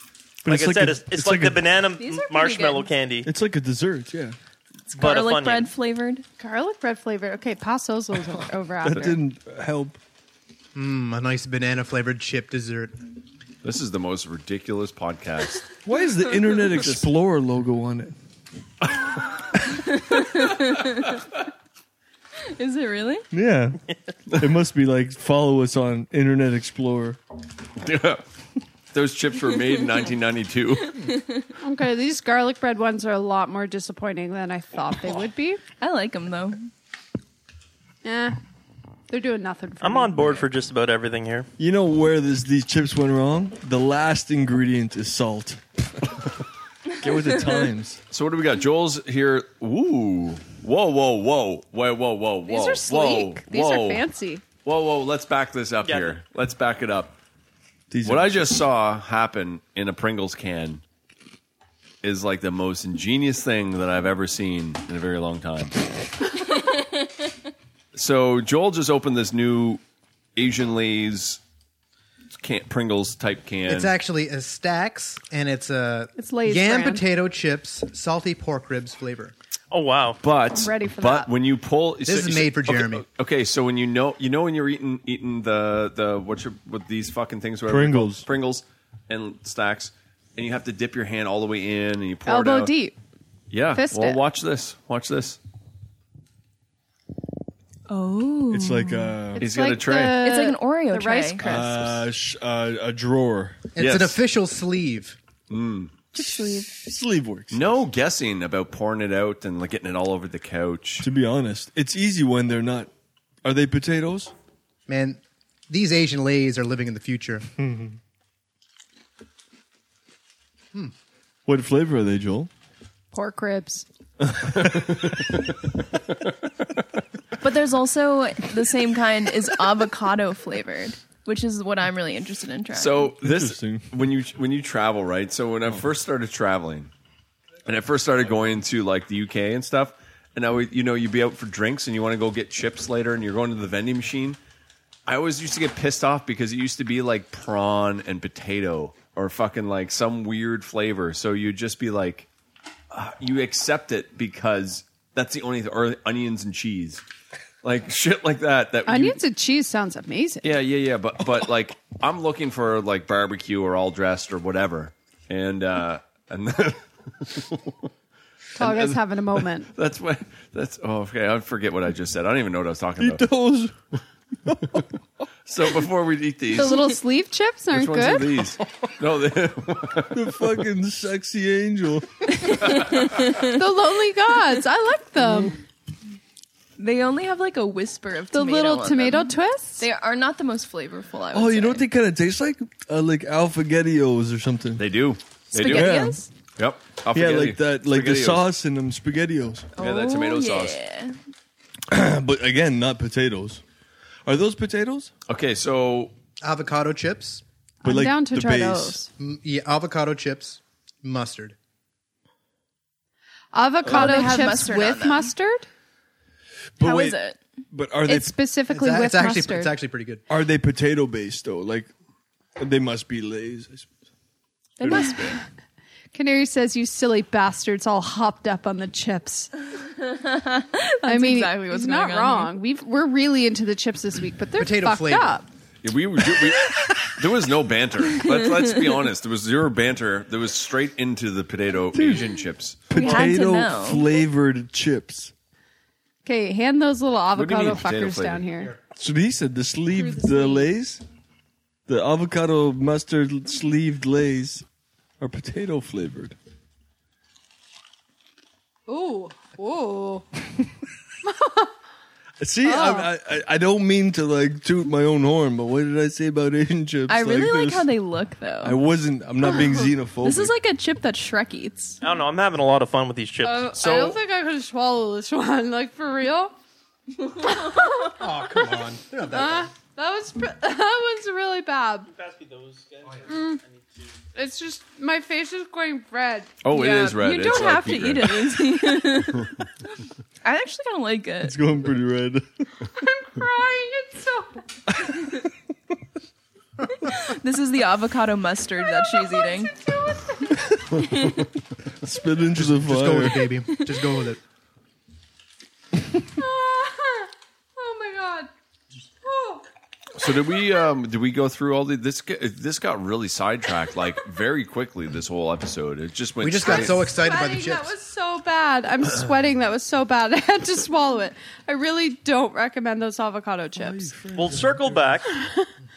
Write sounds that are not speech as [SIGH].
But like I said, it's, it's, like, the a, banana These are pretty marshmallow good. candy. It's like a dessert, yeah. It's but a garlic Funyun. bread flavored. Garlic bread flavor. Okay, pass those those over [LAUGHS] That after. didn't help. [LAUGHS] Mm, a nice banana flavored chip dessert. This is the most ridiculous [LAUGHS] podcast. Why is the Internet [LAUGHS] Explorer logo on it? Is it really? Yeah. it must be like follow us on Internet Explorer. Those chips were made in 1992. [LAUGHS] Okay, these garlic bread ones are a lot more [LAUGHS] disappointing than I thought they would be. I like them though. Eh. They're doing nothing for I'm me. on board for just about everything here. You know where this, these chips went wrong? The last ingredient is salt. [LAUGHS] Get with the times. So what do we got? Joel's here. Ooh. Whoa, whoa, whoa. Whoa, whoa, whoa, whoa. These are sleek. Whoa, These whoa. are fancy. Whoa, whoa. Let's back this up Yeah. here. Let's back it up. These What are I just saw happen in a Pringles can is like the most ingenious thing that I've ever seen in a very long [LAUGHS] time. so Joel just opened this new Asian Lay's can, Pringles type can. It's actually a Stacks, and it's a It's Lay's yam brand. potato chips, salty pork ribs flavor. Oh wow. but I'm ready for but that. when you pull, this is made for Jeremy. Okay, so when you know you know when you're eating eating the the what's your what these fucking things were Pringles. Pringles and stacks, and you have to dip your hand all the way in and you pour it Elbow out. deep. Yeah. Fist well, it. watch this. Watch this. Oh, It's like a, He's got a tray. It's like an Oreo the rice tray. crisps. a, sh- uh, a drawer. It's Yes. an official sleeve. Sleeve works. No guessing about pouring it out and like getting it all over the couch. To be honest, it's easy when they're not. Are they potatoes? Man, these Asian lays are living in [LAUGHS] the future. What flavor are they, Joel? Pork ribs. But there's also the same kind is avocado flavored, which is what I'm really interested in trying. So this Interesting. when you when you travel, right? So when I first started traveling, and I first started going to like the UK and stuff, and I would you know you'd be out for drinks and you want to go get chips later, and you're going to the vending machine. I always used to get pissed off because it used to be like prawn and potato or fucking like some weird flavor. So you'd just be like, uh, you accept it because that's the only or onions and cheese, like shit like that. That you- Onions and cheese sounds amazing. yeah, yeah, yeah. But but like I'm looking for like barbecue or all dressed or whatever. And uh and [LAUGHS] Taga's having a [LAUGHS] moment. that's what that's oh okay, I forget what I just said. I don't even know what I was talking about. Those. So before we eat these The little sleeve chips which aren't ones are good. these? No, [LAUGHS] they, The fucking sexy angel. The Lonely Gods. I [LAUGHS] like them. they only have like a whisper of The tomato little on them. Mm, tomato Mm-hmm. twists. They are not the most flavorful. I would Oh, you know what say. they kind of taste like? Uh, like alfaghettios or something. they do. They do. Spaghetti. Spaghettios? Yep. I'll yeah, forget you. like that, like the Spaghettios. sauce in them spaghettios. Yeah, that tomato Oh, sauce. yeah. Oh. But again, not potatoes. Are those potatoes? Okay, so Avocado chips, But I'm like down to the try base. those. m- yeah, avocado chips, mustard. Avocado Oh, they have chips mustard on with them. mustard. But How wait, is it? But are they It's specifically It's, a- with it's actually mustard. it's actually pretty good. are they potato based though? Like they must be lays. I suppose. They must be. Canary says, "You silly bastards, all hopped up on the [LAUGHS] chips." I mean, exactly what's he's not going on wrong. We've we're really into the chips this week, but they're Potato fucked flavor. up. we, were- we there was no banter. Let's, let's be honest. There was zero banter. There was straight into the potato Asian chips. We had to Potato know. flavored chips. Okay, hand those little do you avocado mean potato fuckers flavor? down here. So he said the sleeved the the sleeve. lays, the avocado mustard sleeved lays are potato flavored. Ooh, ooh. See, Oh. I, I- I I don't mean to like toot my own horn, but what did I say about Asian chips? I really like this? how they look though. I wasn't. I'm not being xenophobic. [LAUGHS] this is like a chip that Shrek eats. I don't know. I'm having a lot of fun with these Oh, chips. So- Oh, I don't think I could swallow this one. Like for real, Oh come on, they're not that Uh, that was pr- [LAUGHS] that one's really bad. Mm. Pass me those guys. It's just my face is going red. Oh, it Yeah, is red. You It's don't like have to beet eat red. it. [LAUGHS] [LAUGHS] I actually kind of like it. it's [LAUGHS] going pretty [LAUGHS] red. I'm crying. It's so. Bad. This is the avocado mustard that she's eating. Spit into the Just go fire. with [LAUGHS] it, baby. Just go with it. oh my god. Oh. So did we um did we go through all the this g- this got really sidetracked like very quickly this whole episode it just went We just got straight- so excited by the Sweating, that chips. was so bad. I'm sweating. That was so bad. [LAUGHS] I had to swallow it. I really don't recommend those avocado chips. We'll circle back